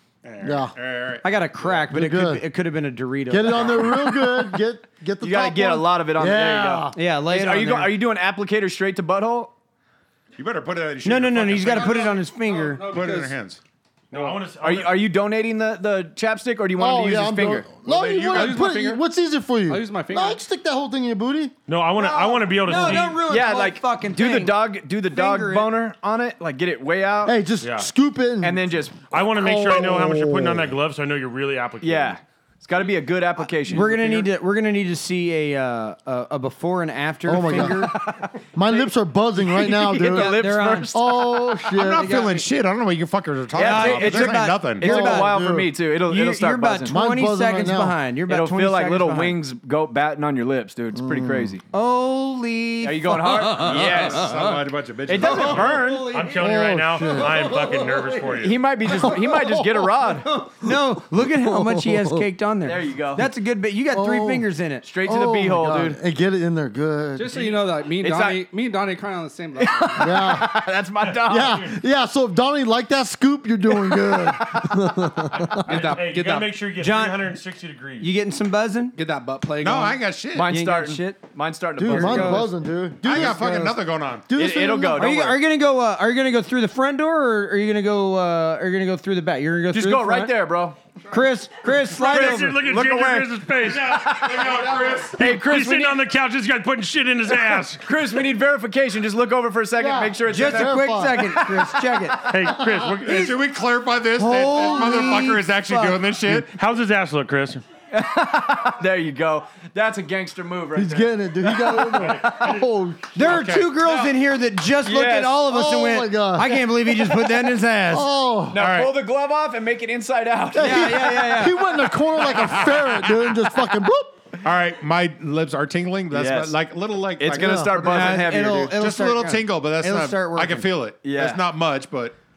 All Yeah, right. I got a crack, but You're it could good. be, it could have been a Dorito. get it on there real good. Get get the. You gotta top get a one. lot of it on. Yeah. There you Yeah, lay go. it Are on you go, there. are you doing applicator straight to butthole? You better put it in your no, no, no, no. fucking He's got to finger. put it on his finger. Oh, Put it in your hands. No, I want to. Are you are you donating the, the chapstick or do you want him to Oh use yeah, his I'm finger? doing. No, Well, then you you gotta wouldn't. use my Put it. finger. What's easier for you? I'll use my finger. No, you stick that whole thing in your booty. No, I want to. I want to be able to No, see. don't ruin yeah, the like fucking do the thing. dog do the dog Finger it. boner on it, like get it way out, Hey, just Yeah. scoop it and, and then just I want to make sure I know how much you're putting on that glove, so I know you're really applicating. Oh. yeah. It's got to be a good application. We're gonna need to. We're gonna need to see a uh, a, a before and after. Oh my finger. god, my lips are buzzing right now, You hit dude. the lips they're on. first. Oh shit! I'm not feeling shit. I don't know what you fuckers are talking Yeah, about. it- it There's took ain't about- nothing. It took Oh, a while for dude. me too. It'll You, it'll are start about buzzing. Mine's 20 buzzing right seconds now. behind. You're about It'll 20 feel like seconds little behind. wings go batting on your lips, dude. It's pretty crazy. Holy. Are you going hard? yes. Somebody, Oh, a bunch of bitches. Oh, It doesn't burn. I'm telling you right now, I am fucking nervous for you. Oh, He might be just. He might just get a rod No, look at how much he has caked on there. There you go. That's a good bit. You got three Oh. fingers in it. straight to the Oh my beehole, God. dude. Hey, get it in there good. Just so you know that me and It's Donnie, like- me and Donnie are kind of on the same level. yeah, That's my dog. yeah, yeah. So if Donnie liked that scoop, you're doing good. Get that, Hey, you get gotta that, make sure you get John- 360 degrees. You getting some buzzing? get that butt play No, going. I ain't got shit. Mine's You ain't got starting. shit? Mine's starting to Dude, buzz. mine's goes. buzzing, dude. Dude, I this got fucking goes. nothing going on. Dude, It- this thing it'll in go. there. Are Don't you, worry. are you gonna go? Uh, are you gonna go through the front door, or are you gonna go? Uh, are you gonna go through the back? You're gonna go. Just through the go right front? there, bro. Chris. Chris, slide Chris, over. you're looking at Look Ginger away. Chris's face. Hey, Chris, He's we sitting need- on the couch. This guy putting shit in his ass. Chris, we need verification. Just look over for a second. Yeah. Make sure it's Just a quick Terrifying. second, Chris. Check it. hey, Chris, what, Should we clarify this? That this Holy motherfucker is actually fuck. doing this shit. how's his ass look, Chris? There you go. That's a gangster move right He's there. getting it, dude. He got it in there. Oh, shit. There are Okay. two girls in here that just looked Yes. at all of us and Oh went, my God. "I can't believe he just put that in his ass." oh. Now All right. pull the glove off and make it inside out. Yeah, yeah, yeah, yeah. He went in the corner like a ferret, dude, and just fucking boop. Oh. All right, my lips are tingling. That's Yes. my- like a little like It's like- uh, gonna start buzzing Yeah, heavier, it'll- dude. it'll- just a start little going. tingle, but that's It'll not. start I can working. feel it. Yeah. it's not much, but